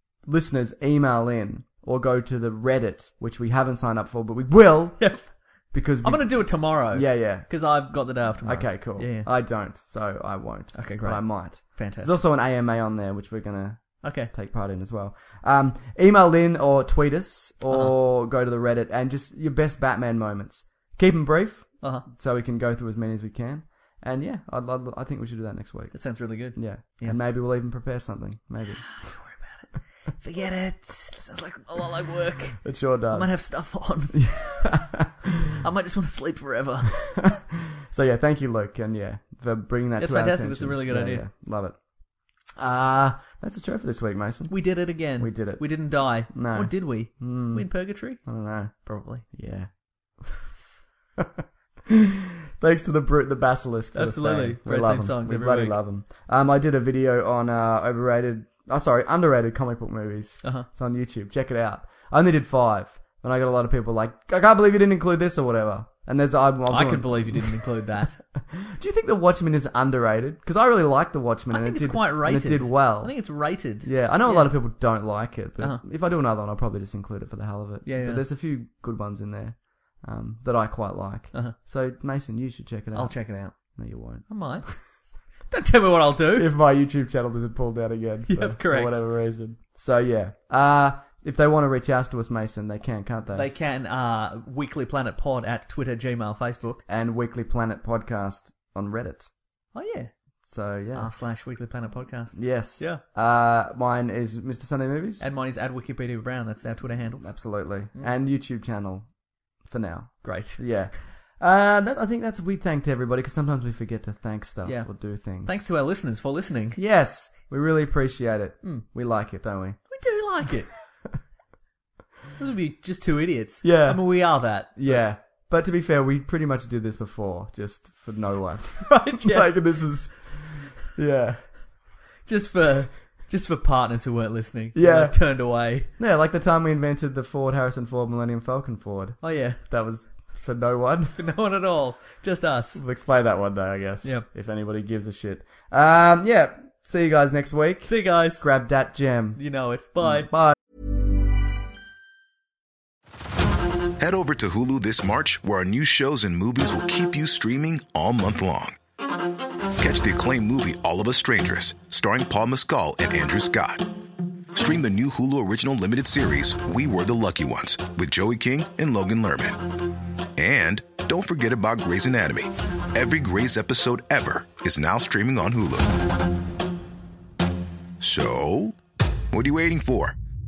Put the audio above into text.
Listeners, email in or go to the Reddit, which we haven't signed up for, but we will because we, I'm gonna do it tomorrow. Yeah, yeah. because I've got the day after. tomorrow. Okay, cool. Uh, Yeah, yeah. I don't, so I won't. Okay, But great. I might. There's fantastic. also an AMA on there, which we're gonna okay, take part in as well. Um, email in or tweet us or Uh-huh. go to the Reddit and just your best Batman moments. Keep them brief uh-huh. so we can go through as many as we can. And yeah, I'd, I'd, I think we should do that next week. that sounds really good. Yeah. Yeah. And maybe we'll even prepare something. Maybe. Forget it. It sounds like a lot like work. It sure does. I might have stuff on. I might just want to sleep forever. so yeah, thank you, Luke, and yeah, for bringing that That's to our fantastic. attention. That's a really good Yeah, idea. yeah. Love it. Ah, that's the show for this week, Mason. We did it again. We did it. We didn't die. No. Or did we? Mm. We in purgatory? I don't know. Probably. Yeah. Thanks to the brute, the basilisk. For Absolutely. the thing. we Great love theme them. songs We every bloody week. love them. Um, I did a video on uh, overrated. Oh, sorry, underrated comic book movies. Uh-huh. It's on YouTube. Check it out. I only did five, and I got a lot of people like, I can't believe you didn't include this or whatever. And there's I'm, I'm I doing- could believe you didn't include that. Do you think The Watchmen is underrated? Because I really like The Watchmen. I and think it it's did, quite rated. And it did well. I think it's rated. yeah, I know a lot of people don't like it, but Uh-huh. if I do another one, I'll probably just include it for the hell of it. Yeah, yeah. But there's a few good ones in there um, that I quite like. Uh-huh. So Mason, you should check it out. I'll check it out. No, you won't. I might. Don't tell me what I'll do. If my YouTube channel doesn't pull down again, for, Yep, correct. for whatever reason. So yeah, uh, if they want to reach out to us, Mason, they can, can't they? They can uh, Weekly Planet Pod at Twitter, Gmail, Facebook. And Weekly Planet podcast on Reddit. Oh yeah, So yeah. r slash Weekly Planet Podcast. Yes. Yeah. Uh, mine is Mr. Sunday Movies. And mine is at Wikipedia Brown. That's our Twitter handle. Absolutely. Mm. And YouTube channel for now. Great. Yeah. Uh, that, I think that's we thanked everybody because sometimes we forget to thank stuff Yeah. or do things. Thanks to our listeners for listening. Yes, we really appreciate it. Mm. We like it, don't we? We do like it. Those would be just two idiots. Yeah. I mean, we are that. Yeah. But to be fair, we pretty much did this before, just for no one. Right. like Yes. this is, yeah, just for just for partners who weren't listening. who Yeah. were Turned away. yeah. Like the time we invented the Ford Harrison Ford Millennium Falcon Ford. Oh yeah. That was for no one. No one at all. Just us. We'll explain that one day, I guess. Yeah. If anybody gives a shit. Um, yeah. See you guys next week. See you guys. Grab that gem. You know it. Bye. Bye. Head over to Hulu this March, where our new shows and movies will keep you streaming all month long. Catch the acclaimed movie All of Us Strangers, starring Paul Mescal and Andrew Scott. Stream the new Hulu original limited series We Were the Lucky Ones with Joey King and Logan Lerman. And don't forget about Grey's Anatomy. Every Grey's episode ever is now streaming on Hulu. So, what are you waiting for?